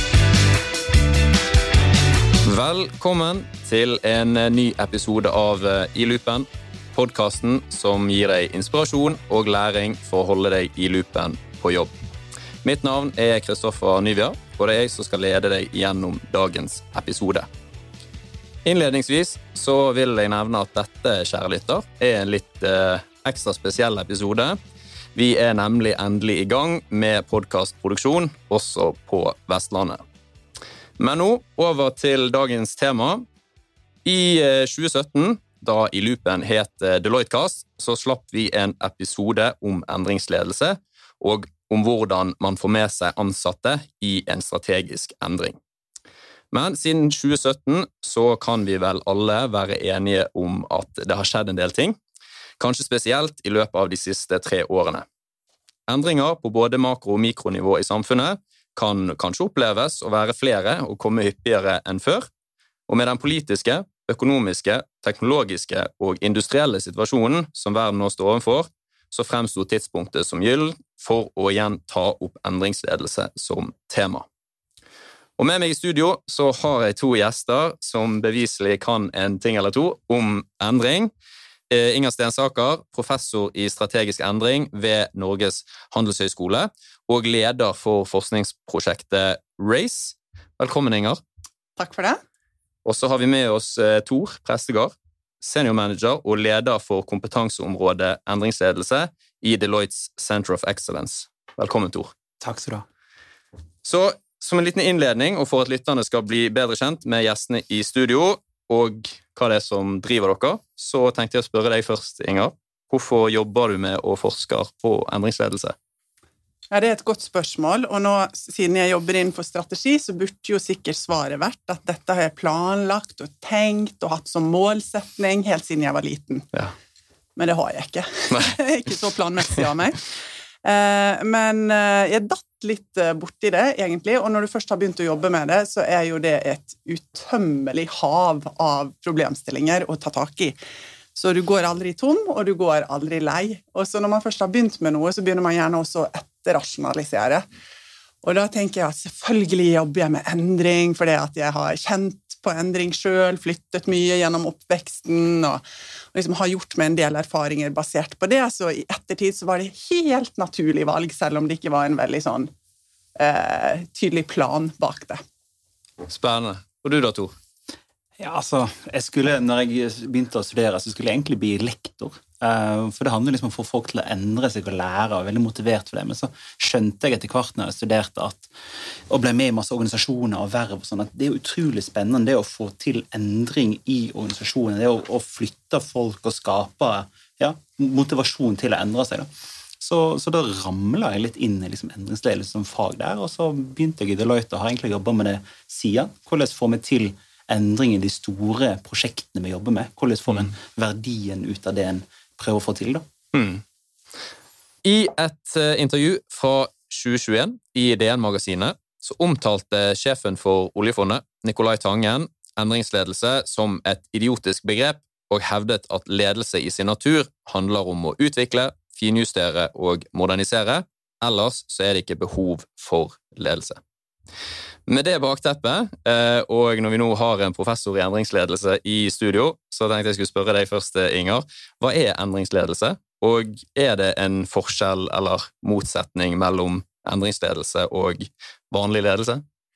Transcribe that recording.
Velkommen til en ny episode av eh, I loopen. Podkasten som gir deg inspirasjon og læring for å holde deg i loopen på jobb. Mitt navn er Kristoffer Nyvia, og det er jeg som skal lede deg gjennom dagens episode. Innledningsvis så vil jeg nevne at dette, kjære lytter, er en litt eh, ekstra spesiell episode. Vi er nemlig endelig i gang med podkastproduksjon også på Vestlandet. Men nå over til dagens tema. I 2017, eh, da I Loopen het eh, Deloitte-cast, så slapp vi en episode om endringsledelse og om hvordan man får med seg ansatte i en strategisk endring. Men siden 2017 så kan vi vel alle være enige om at det har skjedd en del ting, kanskje spesielt i løpet av de siste tre årene. Endringer på både makro- og mikronivå i samfunnet kan kanskje oppleves å være flere og komme hyppigere enn før, og med den politiske, økonomiske, teknologiske og industrielle situasjonen som verden nå står overfor, så fremsto tidspunktet som gyllen for å igjen ta opp endringsledelse som tema. Og Med meg i studio så har jeg to gjester som beviselig kan en ting eller to om endring. Eh, Inger Stensaker, professor i strategisk endring ved Norges handelshøyskole og leder for forskningsprosjektet RACE. Velkommen, Inger. Takk for det. Og så har vi med oss eh, Tor Prestegard, seniormanager og leder for kompetanseområdet endringsledelse i Deloittes Center of Excellence. Velkommen, Tor. Takk skal du ha. Så som en liten innledning, og for at lytterne skal bli bedre kjent med gjestene i studio, og hva det er som driver dere, så tenkte jeg å spørre deg først, Inger. Hvorfor jobber du med og forsker på endringsledelse? Ja, Det er et godt spørsmål, og nå, siden jeg jobber innenfor strategi, så burde jo sikkert svaret vært at dette har jeg planlagt og tenkt og hatt som målsetning helt siden jeg var liten. Ja. Men det har jeg ikke. ikke så planmessig av meg. Eh, men eh, jeg datt litt eh, borti det, egentlig, og når du først har begynt å jobbe med det, så er jo det et utømmelig hav av problemstillinger å ta tak i. Så du går aldri tom, og du går aldri lei. Og så når man først har begynt med noe, så begynner man gjerne også å etterrasjonalisere. Og da tenker jeg at selvfølgelig jobber jeg med endring fordi at jeg har kjent på endring sjøl, flyttet mye gjennom oppveksten og, og liksom har gjort meg en del erfaringer basert på det. Så i ettertid så var det helt naturlig valg, selv om det ikke var en veldig sånn eh, tydelig plan bak det. Spennende. Og du da, Tor? Ja, altså, jeg skulle, når jeg begynte å studere, så skulle jeg egentlig bli lektor. Uh, for det handler liksom om å få folk til å endre seg og lære. og veldig motivert for det, Men så skjønte jeg etter hvert når jeg studerte at, og ble med i masse organisasjoner og verv, og sånn, at det er utrolig spennende det å få til endring i organisasjonen. Det å, å flytte folk og skape ja, motivasjon til å endre seg. da. Så, så, da ramla jeg litt inn i liksom endringsledelse som fag der, og så begynte jeg i Deloitte og har egentlig jobba med det siden. Hvordan får vi til endring i de store prosjektene vi jobber med. Hvordan får en mm. verdien ut av det en prøver å få til? da? Mm. I et uh, intervju fra 2021 i DN-magasinet så omtalte sjefen for oljefondet, Nicolai Tangen, endringsledelse som et idiotisk begrep, og hevdet at ledelse i sin natur handler om å utvikle, finjustere og modernisere. Ellers så er det ikke behov for ledelse. Med det bakteppet, eh, og når vi nå har en professor i endringsledelse i studio, så tenkte jeg skulle spørre deg først, eh, Inger. Hva er endringsledelse, og er det en forskjell eller motsetning mellom endringsledelse og vanlig ledelse?